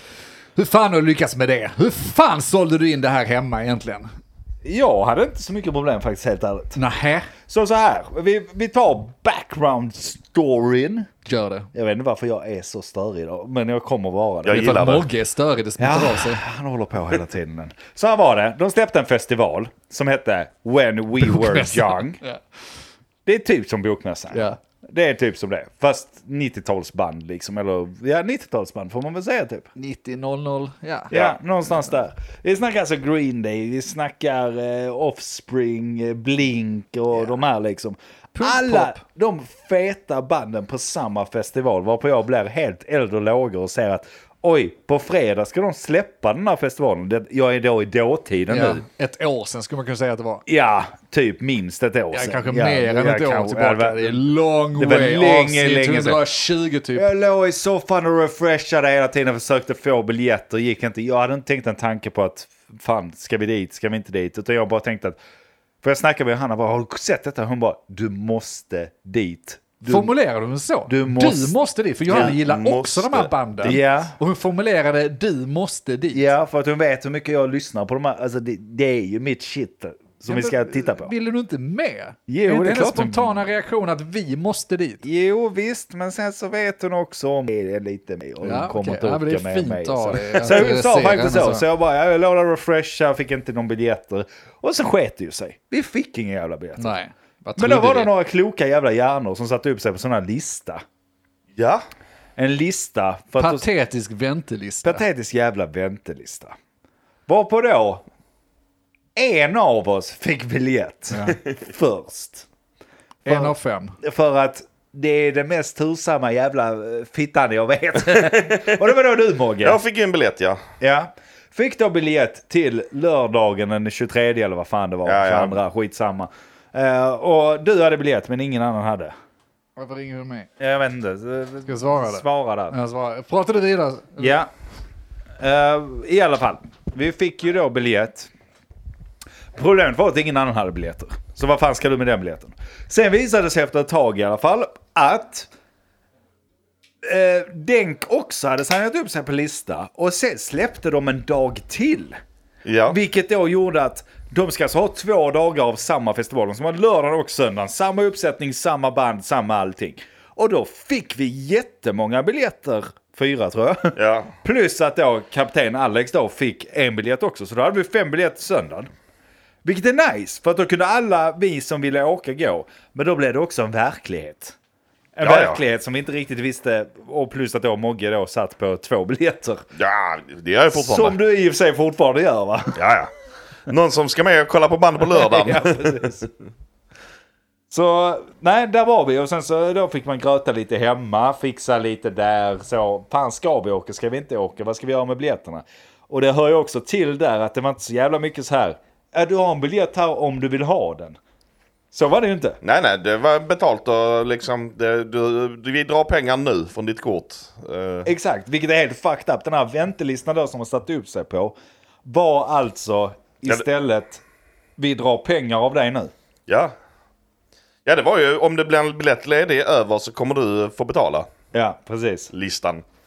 Hur fan har du lyckats med det? Hur fan sålde du in det här hemma egentligen? Jag hade inte så mycket problem faktiskt helt ärligt. Nähä, Så så här, vi, vi tar background storyn. gör det. Jag vet inte varför jag är så störig idag, men jag kommer vara det. Jag Det är för gillar att det. Mogge är störig, det smittar av sig. han håller på hela tiden. Så här var det, de släppte en festival som hette When We Were Bokmässan. Young. Ja. Det är typ som bokmässan. Ja. Det är typ som det, fast 90-talsband liksom, eller ja 90-talsband får man väl säga typ. 90, 00, ja. Ja, någonstans där. Vi snackar alltså Green Day, vi snackar eh, Offspring, eh, Blink och de här liksom. Alla pop. de feta banden på samma festival varpå jag blir helt eld och lågor och säger att oj, på fredag ska de släppa den här festivalen. Det- Jag är då i dåtiden ja. nu. Ett år sedan skulle man kunna säga att det var. Ja, typ minst ett år Ja, sedan. kanske Ja, mer än ja, ett år kanske- tillbaka. ja, det var- det är long det var way länge, avsnitt. länge det sedan. var 20 typ. Jag låg i soffan och refreshade hela tiden och försökte få biljetter. Gick inte. Jag hade inte tänkt en tanke på att fan, ska vi dit, ska vi inte dit? Utan jag bara tänkte att, för jag snackade med Hanna, bara, har du sett detta? Hon bara, du måste dit. Du, Formulerade hon så? du måste- du måste dit, för Johanna Du gillar också måste. de här banden. Ja. Och hon formulerade du måste dit. ja, för att hon vet hur mycket jag lyssnar på de här. Alltså det, det är ju mitt shit som vi ska titta på. Vill du inte med? Jo, det är är inte hennes klart. spontana reaktion att vi måste dit? Jo visst, men sen så vet hon också om det lite mer. Och Ja, hon kommer okej. inte Ja, men det är orka med fint mig. av så. dig att så hon sa adressera faktiskt henne så. så. Så jag bara, jag lånade refresha, fick inte någon biljetter. Och så sket det ju sig. Vi fick inga jävla biljetter. Nej. Vad Men då trodde var det vi? några kloka jävla hjärnor som satte upp sig på sån här lista. Ja. En lista. För att Patetisk väntelista. Patetisk jävla väntelista. Varpå då en av oss fick biljett först. en av fem. För att det är den mest tursamma jävla eh, fittan jag vet. och det var då du Mogge. Jag fick ju en biljett, ja. Ja. Fick då biljett till lördagen den 23 eller vad fan det var. Ja, ja. 22, skitsamma. Eh, och du hade biljett men ingen annan hade. Varför ringer du mig? Jag vet inte. Ska jag svara det? Svara där. Jag svarar. Pratar du vidare? Ja. Eh, I alla fall. Vi fick ju då biljett. Problemet var att ingen annan hade biljetter. Så vad fan ska du med den biljetten? Sen visade det sig efter ett tag i alla fall att eh, Denk också hade signat upp sig på lista och sen släppte de en dag till. Ja. Vilket då gjorde att de ska alltså ha två dagar av samma festival. De som var lördagen och söndagen. Samma uppsättning, samma band, samma allting. Och då fick vi jättemånga biljetter. Fyra tror jag. Ja. Plus att då kapten Alex då fick en biljett också. Så då hade vi fem biljetter söndagen. Vilket är nice, för att då kunde alla vi som ville åka gå. Men då blev det också en verklighet. En Ja, ja. verklighet som vi inte riktigt visste. Och plus att då Mogge då satt på två biljetter. Ja, det gör jag fortfarande. Som du i och för sig fortfarande gör va? Ja, ja. Någon som ska med och kolla på band på lördagen. Ja, precis. Så nej, där var vi och sen så då fick man gröta lite hemma, fixa lite där så. Fan ska vi åka, ska vi inte åka, vad ska vi göra med biljetterna? Och det hör ju också till där att det var inte så jävla mycket så här. Äh, du har en biljett här om du vill ha den. Så var det ju inte. Nej, nej, det var betalt och liksom, det, du, du, vi drar pengar nu från ditt kort. Eh, Exakt, vilket är helt fucked up. Den här väntelistan då som man satte upp sig på var alltså det- istället vi drar pengar av dig nu. ja. Ja, det var ju om det blir en biljett ledig över så kommer du få betala Ja, precis. listan.